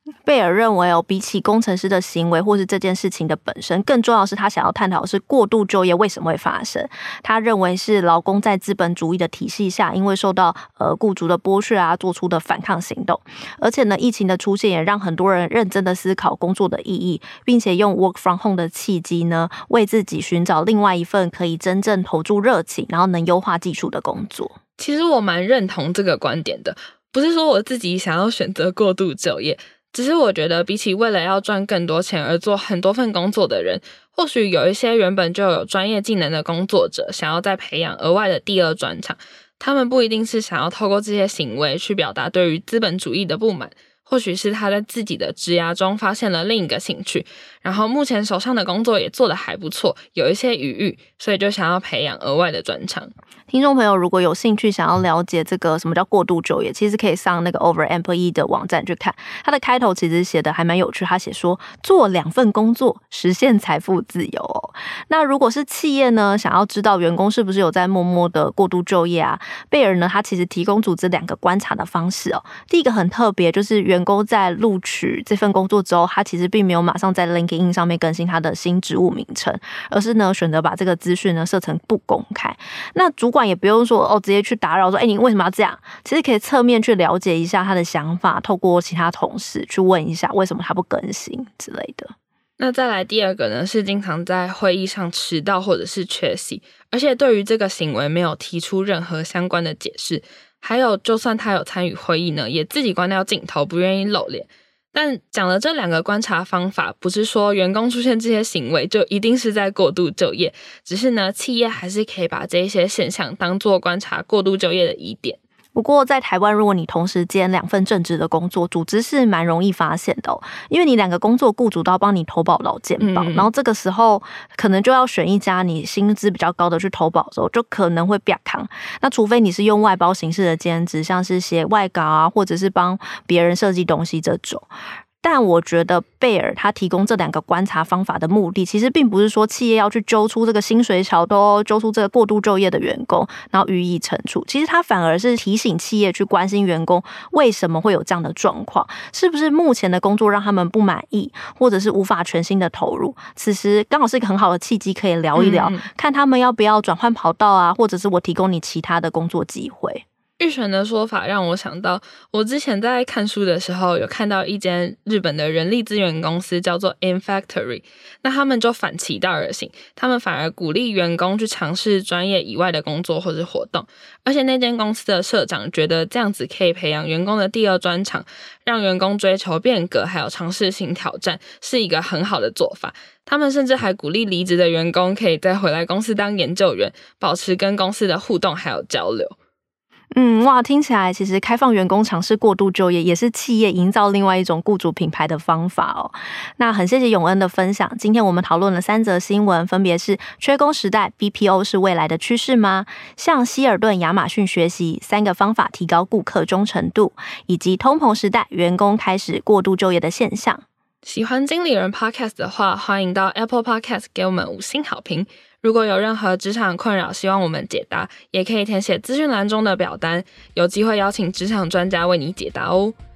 贝尔认为哦，比起工程师的行为或是这件事情的本身，更重要的是他想要探讨的是过度就业为什么会发生。他认为是劳工在资本主义的体系下，因为受到呃雇主的剥削啊，做出的反抗行动。而且呢，疫情的出现也让很多人认真的思考工作的意义，并且用 work from home 的契机呢，为自己寻找另外一份可以真正投注热情，然后能优化技术的工作。其实我蛮认同这个观点的。不是说我自己想要选择过度就业，只是我觉得比起为了要赚更多钱而做很多份工作的人，或许有一些原本就有专业技能的工作者，想要再培养额外的第二专长。他们不一定是想要透过这些行为去表达对于资本主义的不满。或许是他在自己的职涯中发现了另一个兴趣，然后目前手上的工作也做得还不错，有一些余裕，所以就想要培养额外的专长。听众朋友如果有兴趣想要了解这个什么叫过度就业，其实可以上那个 Over Employee 的网站去看。它的开头其实写的还蛮有趣，他写说做两份工作实现财富自由哦。那如果是企业呢，想要知道员工是不是有在默默的过度就业啊？贝尔呢，他其实提供组织两个观察的方式哦。第一个很特别，就是员员工在录取这份工作之后，他其实并没有马上在 LinkedIn 上面更新他的新职务名称，而是呢选择把这个资讯呢设成不公开。那主管也不用说哦，直接去打扰说，哎，你为什么要这样？其实可以侧面去了解一下他的想法，透过其他同事去问一下为什么他不更新之类的。那再来第二个呢，是经常在会议上迟到或者是缺席，而且对于这个行为没有提出任何相关的解释。还有，就算他有参与会议呢，也自己关掉镜头，不愿意露脸。但讲了这两个观察方法，不是说员工出现这些行为就一定是在过度就业，只是呢，企业还是可以把这些现象当做观察过度就业的疑点。不过在台湾，如果你同时兼两份正职的工作，组织是蛮容易发现的哦，因为你两个工作雇主都要帮你投保劳健保，嗯、然后这个时候可能就要选一家你薪资比较高的去投保的时候，就可能会比较扛。那除非你是用外包形式的兼职，像是写外稿啊，或者是帮别人设计东西这种。但我觉得贝尔他提供这两个观察方法的目的，其实并不是说企业要去揪出这个薪水小偷，揪出这个过度就业的员工，然后予以惩处。其实他反而是提醒企业去关心员工为什么会有这样的状况，是不是目前的工作让他们不满意，或者是无法全心的投入。此时刚好是一个很好的契机，可以聊一聊，嗯、看他们要不要转换跑道啊，或者是我提供你其他的工作机会。玉璇的说法让我想到，我之前在看书的时候有看到一间日本的人力资源公司叫做 InFactory，那他们就反其道而行，他们反而鼓励员工去尝试专业以外的工作或是活动，而且那间公司的社长觉得这样子可以培养员工的第二专长，让员工追求变革还有尝试性挑战，是一个很好的做法。他们甚至还鼓励离职的员工可以再回来公司当研究员，保持跟公司的互动还有交流。嗯，哇，听起来其实开放员工尝试过度就业也是企业营造另外一种雇主品牌的方法哦。那很谢谢永恩的分享。今天我们讨论了三则新闻，分别是缺工时代 BPO 是未来的趋势吗？向希尔顿、亚马逊学习三个方法提高顾客忠诚度，以及通膨时代员工开始过度就业的现象。喜欢经理人 Podcast 的话，欢迎到 Apple Podcast 给我们五星好评。如果有任何职场困扰，希望我们解答，也可以填写资讯栏中的表单，有机会邀请职场专家为你解答哦。